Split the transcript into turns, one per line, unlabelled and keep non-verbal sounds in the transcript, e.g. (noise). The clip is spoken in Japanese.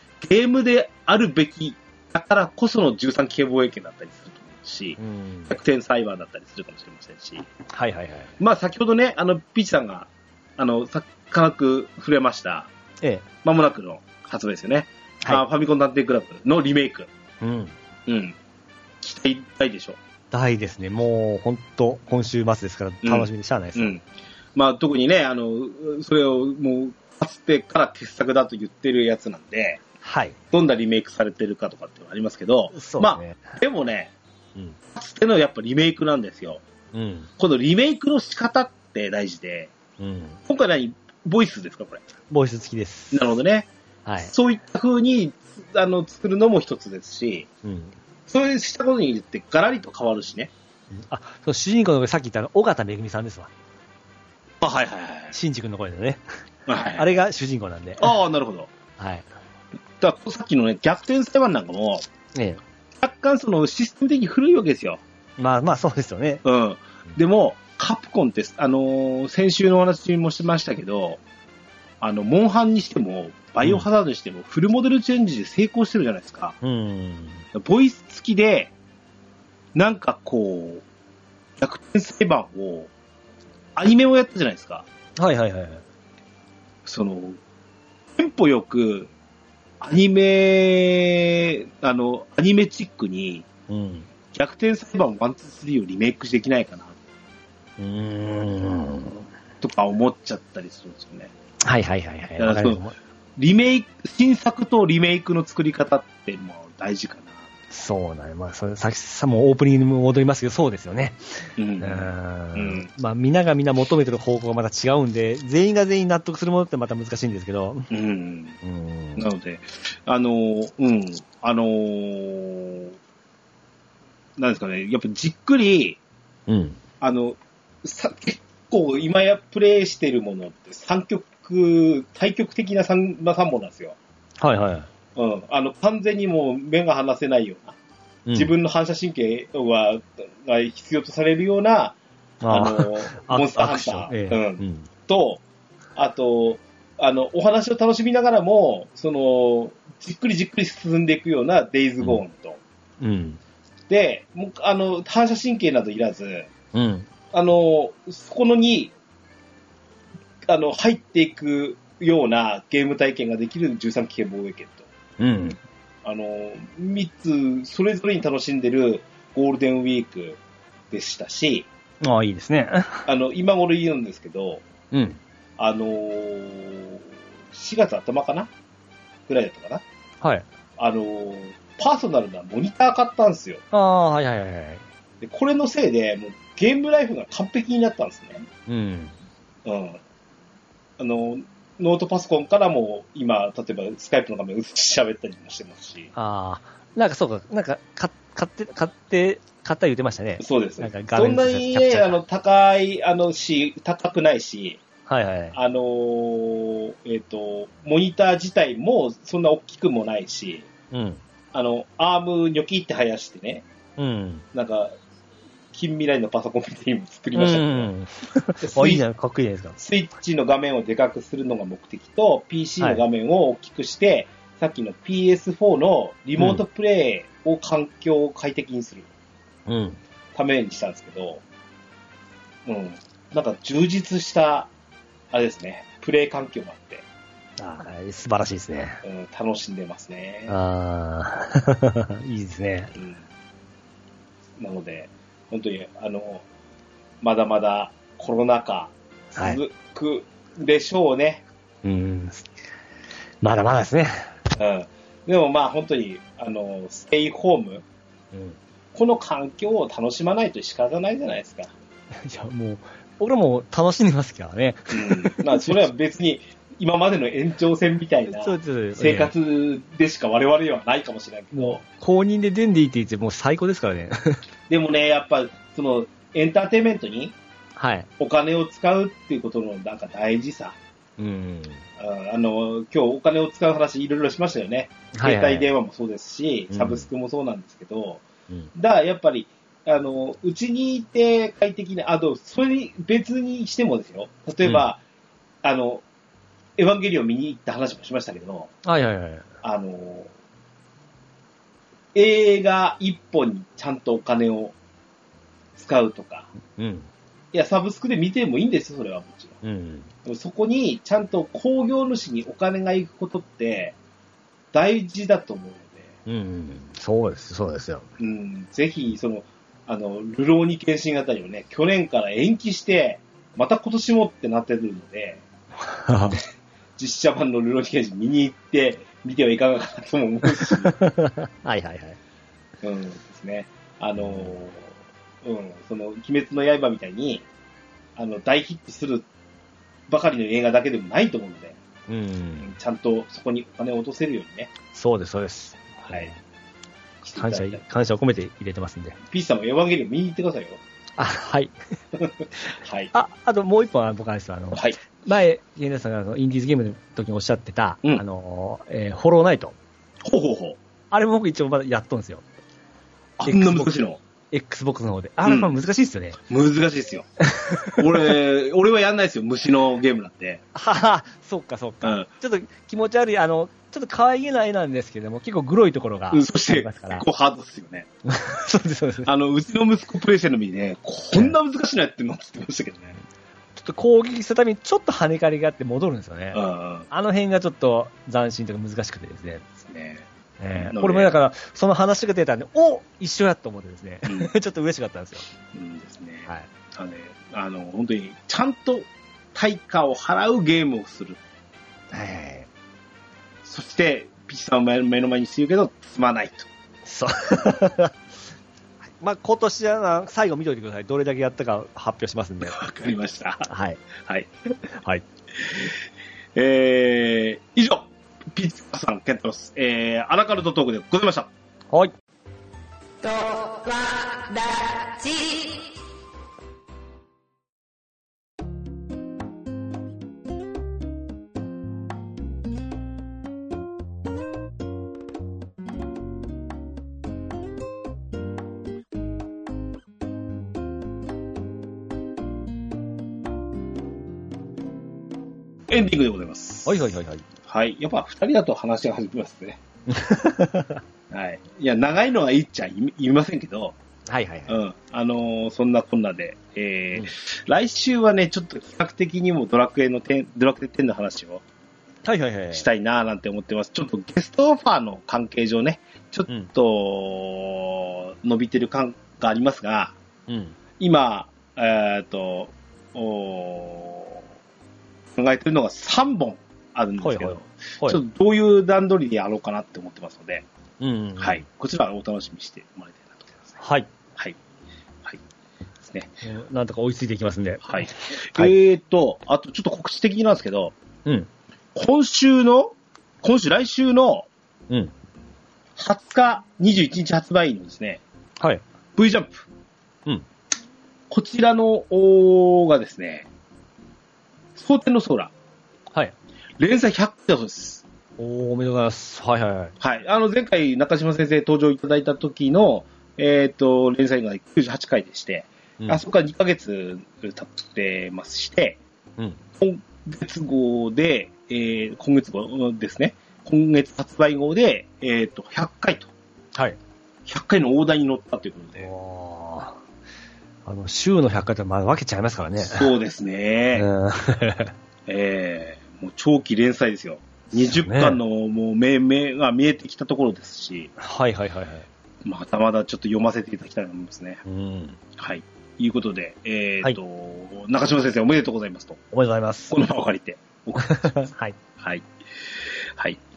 ゲームであるべきだからこその13系防衛権だったりすると思うし
う、ん。
逆転裁判だったりするかもしれませんし、
はいはいはい。
まあ先ほどね、あの、ピーチさんが、あの、さ、科学触れました、
え
まもなくの発売ですよね。
はい
あファミコン探偵クラブのリメイク。
え。うん。
うん。期待大でしょ
大ですね。もう、本当今週末ですから、楽しみでしゃあないです。
う。うん。まあ特にね、あの、それをもう、かつてから傑作だと言ってるやつなんで、
はい。
どんなリメイクされてるかとかっていうのはありますけど、
そうです
ま
ね。
あ、でもね、
うん。
かつてのやっぱリメイクなんですよ。
うん。
このリメイクの仕方って大事で、
うん。
今回何ボイスですかこれ。
ボイス付きです。
なるほどね。
はい。
そういった風に、あの、作るのも一つですし、
うん。
それしたことによってガラリと変わるしね。
あ、その主人公の声、さっき言ったあの、尾形めぐみさんですわ。
あ、はいはいはい。
新宿の声でね。
はい、
あれが主人公なんで。
ああ、なるほど。
はい。
だからさっきのね、逆転裁判なんかも、
え
若干そのシステム的に古いわけですよ。
え。まあまあ、そうですよね。
うん。でも、カプコンって、あのー先週のお話もしましたけど、あの、モンハンにしても、バイオハザードにしても、フルモデルチェンジで成功してるじゃないですか。
うん。
ボイス付きで、なんかこう、逆転裁判を、アニメをやったじゃないですか。
はいはいはい。
その、テンポよく、アニメ、あの、アニメチックに、
うん。
逆転裁判1,2,3をリメイクできないかな、
うーん。
とか思っちゃったりするんですよね。
はいはいはいはい。
や
わかる
そうリメイク、新作とリメイクの作り方ってもう大事かな。
そうなんやまあ、それ、さっきさもうオープニングに戻りますけど、そうですよね。
う。
うんん
ん。
まあ、みんながみんな求めてる方向がまた違うんで、全員が全員納得するものってまた難しいんですけど。
うん。
うん。
なので、あのー、うん、あのーなんですかね、やっぱじっくり、
うん。
あの、さ結構今やプレイしてるものって三曲、対極的な三、まあ、三本なんですよ。
はいはい。
うん。あの、完全にもう目が離せないような、自分の反射神経は、が必要とされるような、あ
あ
の
あ、
ー、モンスター
ア
ハ
クション
ン。タ
え
ー、
え
うん、と、あと、あの、お話を楽しみながらも、その、じっくりじっくり進んでいくようなデイズ・ゴーンと。
うん。うん。
で、もう、あの、反射神経などいらず、
うん。
あの、そこのに、あの、入っていくようなゲーム体験ができる13期防衛圏と。
うん。
あの、3つ、それぞれに楽しんでるゴールデンウィークでしたし、
ああ、いいですね。
あの、今頃言うんですけど、
うん。
あのー、4月頭かなぐらいだったかな
はい。
あのー、パーソナルなモニター買ったんですよ。
ああ、はいはいはいはい。
で、これのせいで、もうゲームライフが完璧になったんですね。
うん。
うん。あの、ノートパソコンからも今、例えばスカイプの画面映し喋ったりもしてますし。
ああ、なんかそうか、なんか、か、買って、買って、買った言ってましたね。
そうです。
なんか
そ
画面
んな
と
に
キャプチ
ね、
ャー
あの、高い、あの、し、高くないし、
はいはい。
あのーえっ、と、モニター自体もそんな大きくもないし、
うん。
あの、アームニョキって生やしてね、
うん。
なんか、近未来のパソコンみたいに作り
う
ましたけど、
ん。
でスイ
あ、いいじゃん、かっこいいじゃないですか。
スイッチの画面をでかくするのが目的と、PC の画面を大きくして、さっきの PS4 のリモートプレイを環境を快適にする
うん。
ためにしたんですけど、うん。なんか充実した、あれですね、プレイ環境があって、
ああ、素晴らしいですね。
うん、楽しんでますね。
ああ、 (laughs) いいですね。
うんなので、本当に、あの、まだまだコロナ禍
はい
続くでしょうね。
うん。まだまだですね。
うん。でもまあ本当に、あの、ステイホーム、
うん。 (laughs)
この環境を楽しまないと仕方ないじゃないですか。
いや、もう、俺も楽しんでますからね。
うん。まあそれは別に、今までの延長戦みたいな
そうです。
生活でしか我々はないかもしれないけど、
公認で出んでいいって言って、もう最高ですからね。
でもね、やっぱ、その、エンターテインメントに
はい。
お金を使うっていうことのなんか大事さ。
うん。
ああの、今日お金を使う話いろいろしましたよね。携帯電話もそうですし、
うん
サブスクもそうなんですけど、
うん
だからやっぱり、あの、うちにいて快適な、あと、それに別にしてもですよ。例えば、あの、エヴァンゲリオン見に行った話もしましたけど、
はいはいはい。
あの、映画一本にちゃんとお金を使うとか、
うん。
いや、サブスクで見てもいいんですよ、それはもちろん。
うん。
そこにちゃんと工業主にお金が行くことって大事だと思うので、
うん。そうです、そうですよ。 (laughs)
うん、ぜひ、その、あの、流浪に献身あたりをね、去年から延期して、また今年もってなってるので、実写版の流浪に献身見に行って、見てはいかがかなとも思うし、
はいはいはい。
うんですね。あのー、うん、その、鬼滅の刃みたいに、あの、大ヒットするばかりの映画だけでもないと思うので、
う
うん
ん。
ちゃんとそこにお金を落とせるようにね、
そうです、そうです。
はい。
感謝、感謝を込めて入れてますんで。
ピースさんもエヴァンゲリオン見に行ってくださいよ。
あ、はい。
はい。
あ、あともう一本は僕はですねあの、
はい。
前、ジェネさんがあのインディーズゲームの時におっしゃってた、
うん
あの、えー、ホローナイト。
ほうほうほう。
あれも僕一応まだやっとんですよ。
あんな難しいの。
Xbox の方で。あれ、
うん
まあ難しいっすよね。
難しいで
(laughs)
すよ。俺、俺はやんないですよ。虫のゲームなんて。
はは、そっかそっ
う
か。
ん。
ちょっと気持ち悪い、あの、ちょっと可愛げな絵なんですけども、結構グロいところがあ
う
り
んそして、
ま
結
すから。
構ハードですよね。
そうです、そうです。
あの、うちの息子プレイしてるのにね、こんな難しいのやってんのって言ってましたけどね。
ょっと攻撃するためにちょっと跳ね返りがあって戻るんですよね。
あ
あの辺がちょっと斬新というか難しくてですね。
ですね。
え
なるほど
これもだから、その話が出たんで、お一緒やと思ってですね、 (laughs)
うん
ちょっと嬉しかったんですよ。
うんですね。
はい。
あのね、あの、本当に、ちゃんと対価を払うゲームをする。
はい。
そして、ピッチさんを目の前にするけど、積まないと。
そう。まあ、今年は最後見といてください。どれだけやったか発表しますんで。
わかりました。
はい。
はい。
はい。
えー、以上、ピッチさん、ケントロス、えー、アラカルトトークでございました。
はい。
とわらじ。
エンディングでございます。
はいはいはいはい。
はい。やっぱ二人だと話が弾みます
(laughs)
ね。はい。いや、長いのはいいっちゃ言いませんけど、
はいはいは
う
い。
ん。あのーそんなこんなで、えー
うん
来週はね、ちょっと比較的にもドラクエの点、ドラクエ10の話を
はいはいはい。
したいなぁなんて思ってます。ちょっとゲストオファーの関係上ね、ちょっと、伸びてる感がありますが、
うん。
今、えっ、と、おー考えてるのが3本あるんですけど、
はいはい。
ちょっとどういう段取りでやろうかなって思ってますので、
うんうん。
はい。。こちらはお楽しみにしてもらいたいなと思います。
はい。
はい。はい。ですね。
うんなんとか追いついていきますんで。
はい。
はい
えーと、あとちょっと告知的なんですけど、
うん。
今週の、今週、来週の
うん。
20日、21日発売のですね、
はい。
V ジャンプ。
うん。
こちらの、おーがですね、蒼天のソーラ
はい。
ー、連載100期だそうです。
おー、おめでとうございます。はいはいはい。
はい。あの、前回、中島先生登場いただいた時の、えっ、と、連載が98回でして、
うん
あそこから2ヶ月経ってますして、
うん。
今月号で、えー今月号ですね、今月発売号で、えっ、と、100回と、
はい。
100回の大台に乗ったということで、
おーあの、週の百貨店まだ分けちゃいますからね。
そうですね。
うん
えーもう長期連載ですよ。20巻のもう目目が見えてきたところですし、
はいはいはいはい。
まだまだちょっと読ませていただきたいと思いますね。
うん。
はい。いうことで、えっ、と、中島先生おめでとうございますと、
おめでとうございます
こ。の場を借りて。
はい。
はい。はい。